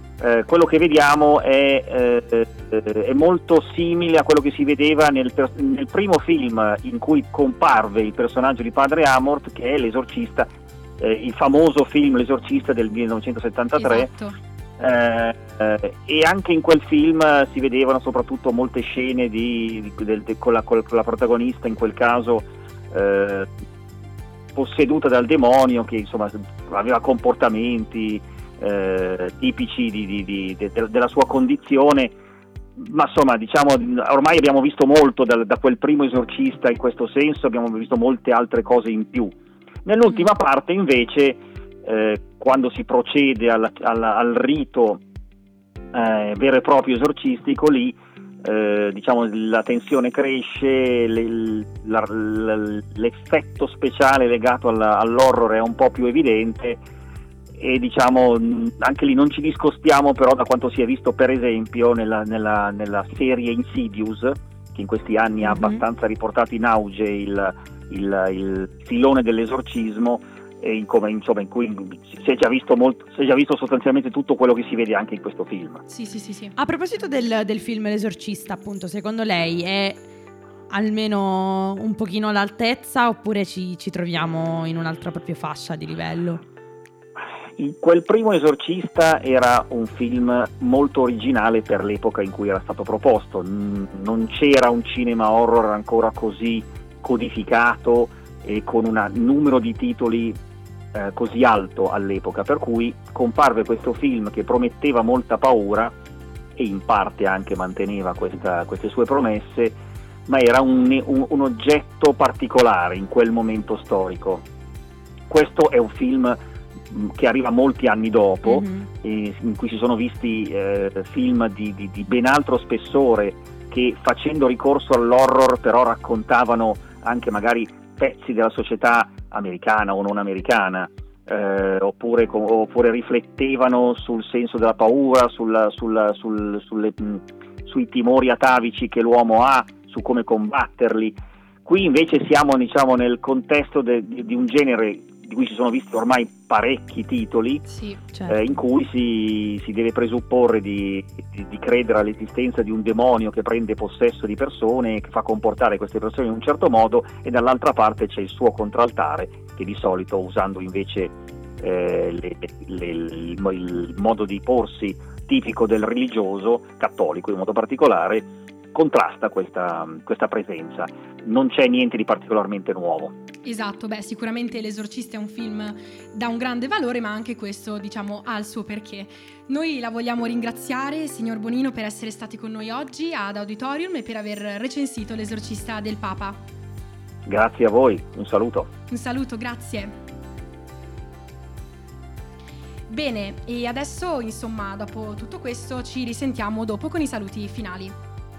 eh, quello che vediamo è, eh, è, molto simile a quello che si vedeva nel, nel, primo film in cui comparve il personaggio di Padre Amort, che è l'esorcista, eh, il famoso film L'esorcista del 1973. Esatto. Eh, eh, e anche in quel film si vedevano soprattutto molte scene di, di, del, de, con, la, con, la, protagonista, in quel caso eh, posseduta dal demonio, che insomma aveva comportamenti eh, tipici di, di, di, de, della sua condizione, ma insomma diciamo ormai abbiamo visto molto da, da, quel primo esorcista in questo senso, abbiamo visto molte altre cose in più. Nell'ultima parte invece, eh, quando si procede alla, alla, al rito eh, vero e proprio esorcistico, lì eh, diciamo, la tensione cresce, le, la, l'effetto speciale legato alla, all'horror è un po' più evidente e diciamo anche lì non ci discostiamo però da quanto si è visto per esempio nella, nella, nella serie Insidious che in questi anni mm-hmm. ha mhm. abbastanza riportato in auge il, il, il filone dell'esorcismo in, come, insomma, in cui si è, già visto molto, si è già visto sostanzialmente tutto quello che si vede anche in questo film. Sì, sì, sì. sì. A proposito del, del film L'esorcista, appunto, secondo lei è almeno un pochino all'altezza oppure ci, ci troviamo in un'altra propria fascia di livello? Quel primo esorcista era un film molto originale per l'epoca in cui era stato proposto, non c'era un cinema horror ancora così codificato e con un numero di titoli eh, così alto all'epoca, per cui comparve questo film che prometteva molta paura e in parte anche manteneva questa, queste sue promesse, ma era un, un, un oggetto particolare in quel momento storico. Questo è un film che arriva molti anni dopo, mm-hmm. in cui si sono visti eh, film di, di, di, ben altro spessore che facendo ricorso all'horror però raccontavano anche magari pezzi della società americana o non americana, eh, oppure, oppure, riflettevano sul senso della paura, sulla, sulla, sul, sulle, sui timori atavici che l'uomo ha, su come combatterli. Qui invece siamo diciamo, nel contesto de, di un genere di cui si sono visti ormai parecchi titoli, Sì. Certo. eh, in cui si, si deve presupporre di, di- di credere all'esistenza di un demonio che prende possesso di persone, che fa comportare queste persone in un certo modo, e dall'altra parte c'è il suo contraltare, che di solito, usando invece eh, le- le- il, il modo di porsi tipico del religioso, cattolico in modo particolare, contrasta questa, questa presenza. Non c'è niente di particolarmente nuovo. Esatto, beh, sicuramente L'Esorcista è un film da un grande valore, ma anche questo, diciamo, ha il suo perché. Noi la vogliamo ringraziare, signor Bonino, per essere stati con noi oggi ad Auditorium e per aver recensito L'Esorcista del Papa. Grazie a voi, un saluto. Un saluto, grazie. Bene, e adesso, insomma, dopo tutto questo, ci risentiamo dopo con i saluti finali.